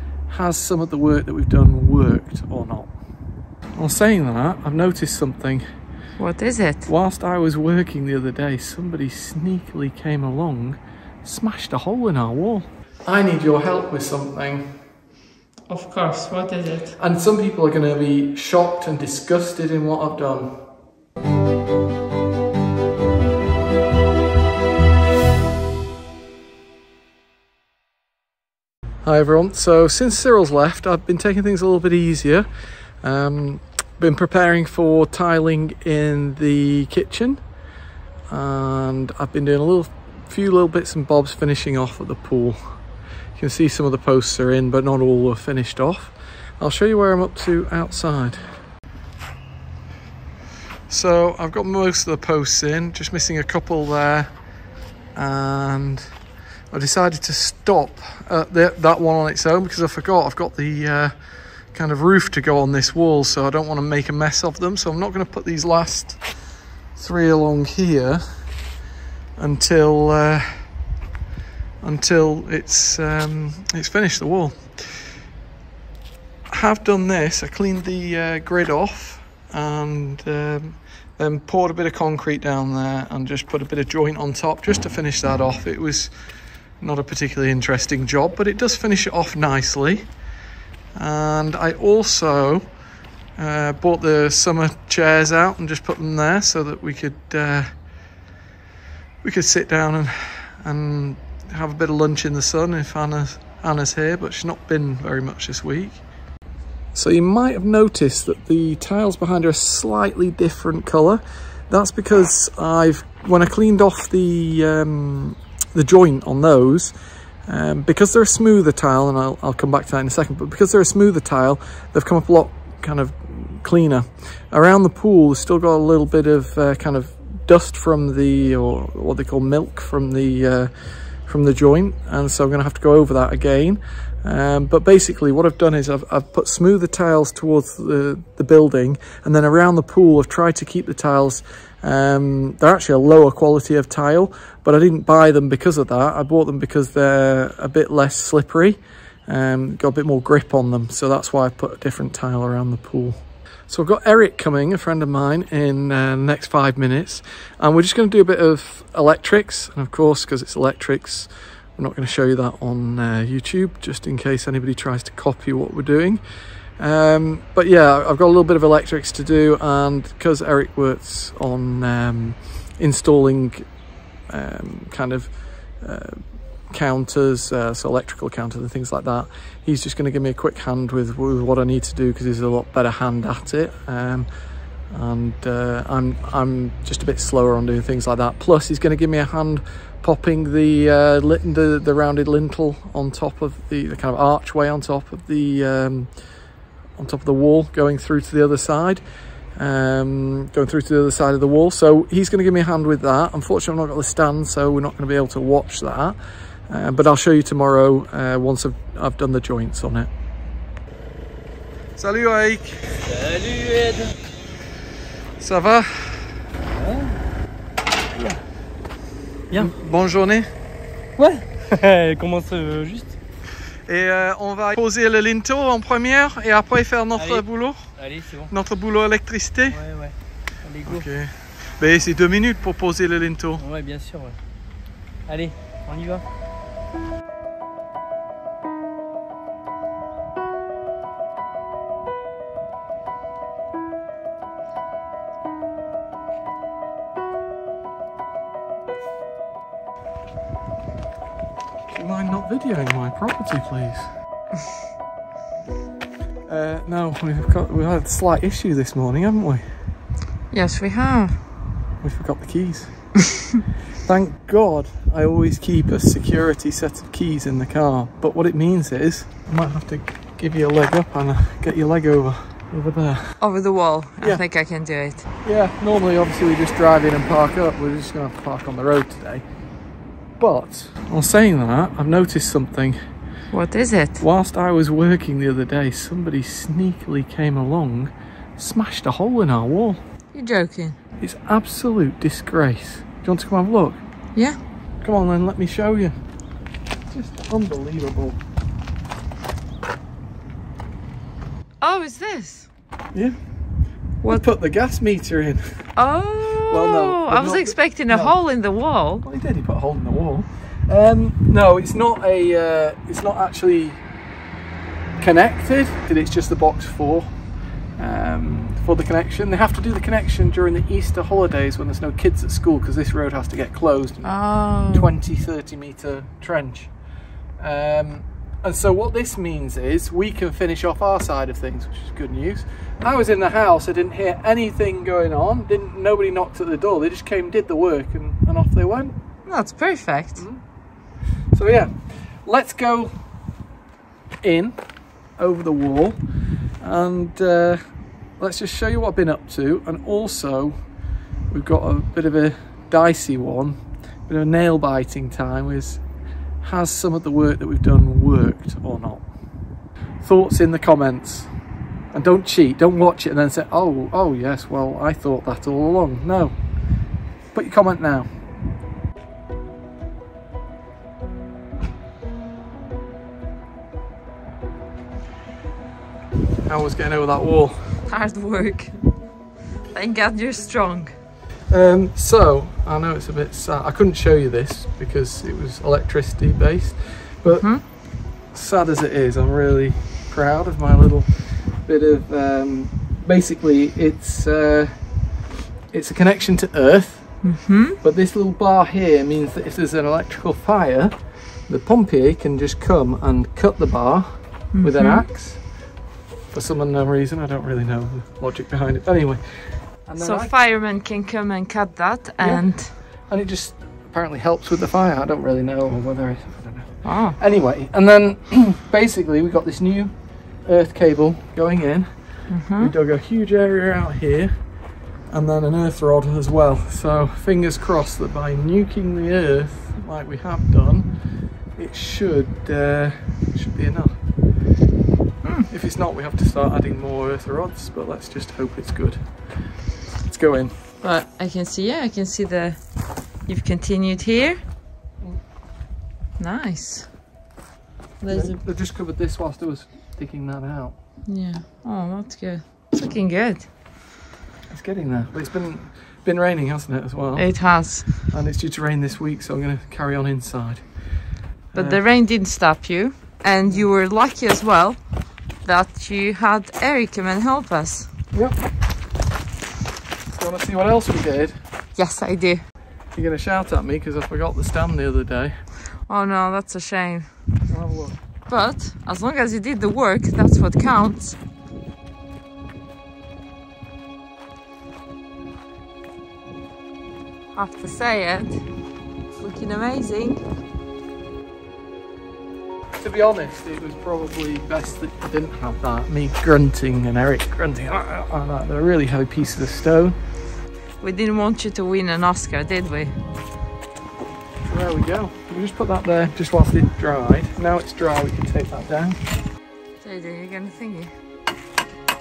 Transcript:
has some of the work that we've done worked or not? Well saying that, I've noticed something. What is it? Whilst I was working the other day, somebody sneakily came along, smashed a hole in our wall. I need your help with something. Of course, what is it? And some people are going to be shocked and disgusted in what I've done. Hi everyone. So since Cyril's left, I've been taking things a little bit easier. Um, been preparing for tiling in the kitchen, and I've been doing a little, few little bits and bobs finishing off at the pool. You can see some of the posts are in, but not all are finished off. I'll show you where I'm up to outside. So I've got most of the posts in, just missing a couple there, and I decided to stop the, that one on its own because I forgot I've got the uh, kind of roof to go on this wall, so I don't want to make a mess of them. So I'm not going to put these last three along here until uh, until it's um, it's finished the wall. I have done this. I cleaned the uh, grid off and um, then poured a bit of concrete down there and just put a bit of joint on top just to finish that off. It was not a particularly interesting job, but it does finish it off nicely. And I also uh, bought the summer chairs out and just put them there so that we could uh, we could sit down and and have a bit of lunch in the sun if Anna's, Anna's here, but she's not been very much this week. So you might have noticed that the tiles behind her are slightly different colour. That's because I've, when I cleaned off the um, the joint on those, um, because they're a smoother tile, and I'll, I'll come back to that in a second, but because they're a smoother tile, they've come up a lot kind of cleaner. Around the pool, still got a little bit of uh, kind of dust from the, or what they call milk from the, uh, from the joint, and so I'm going to have to go over that again. Um, but basically what I've done is I've, I've put smoother tiles towards the, the building and then around the pool I've tried to keep the tiles um, they're actually a lower quality of tile, but I didn't buy them because of that. I bought them because they're a bit less slippery, um, got a bit more grip on them. So that's why I put a different tile around the pool. So I've got Eric coming, a friend of mine, in uh, the next five minutes. And we're just going to do a bit of electrics. And of course, because it's electrics, I'm not going to show you that on uh, YouTube, just in case anybody tries to copy what we're doing. Um, but yeah, I've got a little bit of electrics to do, and because Eric works on um, installing um, kind of uh, counters, uh, so electrical counters and things like that, he's just going to give me a quick hand with, with what I need to do because he's a lot better hand at it. Um, and uh, I'm I'm just a bit slower on doing things like that. Plus, he's going to give me a hand popping the uh, the, the rounded lintel on top of the, the kind of archway on top of the um, on top of the wall going through to the other side. Um, going through to the other side of the wall. So he's going to give me a hand with that. Unfortunately I've not got the stand so we're not going to be able to watch that. Uh, but I'll show you tomorrow uh, once I've, I've done the joints on it. Salut Aïk Salut Ed. Ça va? Bien. Bonne journée. Ouais. Elle commence euh, juste. Et euh, on va poser le linteau en première et après faire notre Allez. boulot, Allez, c'est bon. notre boulot électricité. Ouais, ouais. Allez, go. Ok. Ben, c'est deux minutes pour poser le linteau. Ouais, bien sûr, ouais. Allez, on y va. Property, please? uh, no, we've got we had a slight issue this morning, haven't we? Yes, we have. We forgot the keys. Thank God I always keep a security set of keys in the car. But what it means is I might have to give you a leg up and uh, get your leg over over there. Over the wall. I think I can do it. Yeah, normally obviously we just drive in and park up. We're just gonna have to park on the road today. But on saying that, I've noticed something. What is it? Whilst I was working the other day, somebody sneakily came along, smashed a hole in our wall. You're joking. It's absolute disgrace. Do you want to come have a look? Yeah. Come on then, let me show you. Just unbelievable. Oh, is this? Yeah. What? Put the gas meter in. Oh, well, no, I was expecting a no. hole in the wall. Well, he did. He put a hole in the wall. Um, no, it's not a. Uh, it's not actually connected. It's just the box for um, for the connection. They have to do the connection during the Easter holidays when there's no kids at school because this road has to get closed. Oh. 20, 30 metre trench. Um, and so what this means is we can finish off our side of things, which is good news. I was in the house, I didn't hear anything going on, didn't nobody knocked at the door, they just came, did the work and, and off they went. That's perfect. So yeah, let's go in over the wall and uh, let's just show you what I've been up to and also we've got a bit of a dicey one, bit of a nail biting time is has some of the work that we've done worked or not? Thoughts in the comments. And don't cheat, don't watch it and then say, oh, oh yes, well I thought that all along. No. Put your comment now. Was getting over that wall? Hard work. Thank God you're strong. Um, so I know it's a bit sad. I couldn't show you this because it was electricity based, but Mhm. sad as it is, I'm really proud of my little bit of. Um, basically, it's uh, it's a connection to Earth, Mm-hmm. but this little bar here means that if there's an electrical fire, the pompier can just come and cut the bar with an Mhm. axe. For some unknown reason, I don't really know the logic behind it. Anyway, and then So I firemen can come and cut that and and it just apparently helps with the fire. I don't really know whether it, I don't know. oh Anyway, and then basically we got this new earth cable going in. Mm-hmm. We dug a huge area out here, and then an earth rod as well. So fingers crossed that by nuking the earth like we have done, it should uh, should be enough. If it's not, we have to start adding more earth rods. But let's just hope it's good. Let's go in. but I can see yeah I can see the you've continued here. Nice. There's a, They just covered this whilst I was digging that out. yeah. Oh that's good. It's looking good. It's getting there, but it's been been raining, hasn't it, as well? It has. and it's due to rain this week, so I'm going to carry on inside. But Uh, the rain didn't stop you. And you were lucky as well that you had Eric come and help us. Yep. Want to see what else we did? Yes, I do. You're going to shout at me because I forgot the stand the other day. Oh no, that's a shame. A. But as long as you did the work, that's what counts. Have to say it. It's looking amazing. To be honest, it was probably best that you didn't have that. Me grunting and Eric grunting like that. They're really heavy pieces of stone. We didn't want you to win an Oscar, did we? There we go. We just put that there just whilst it dried. Now it's dry, we can take that down. JJ, you're gonna thingy.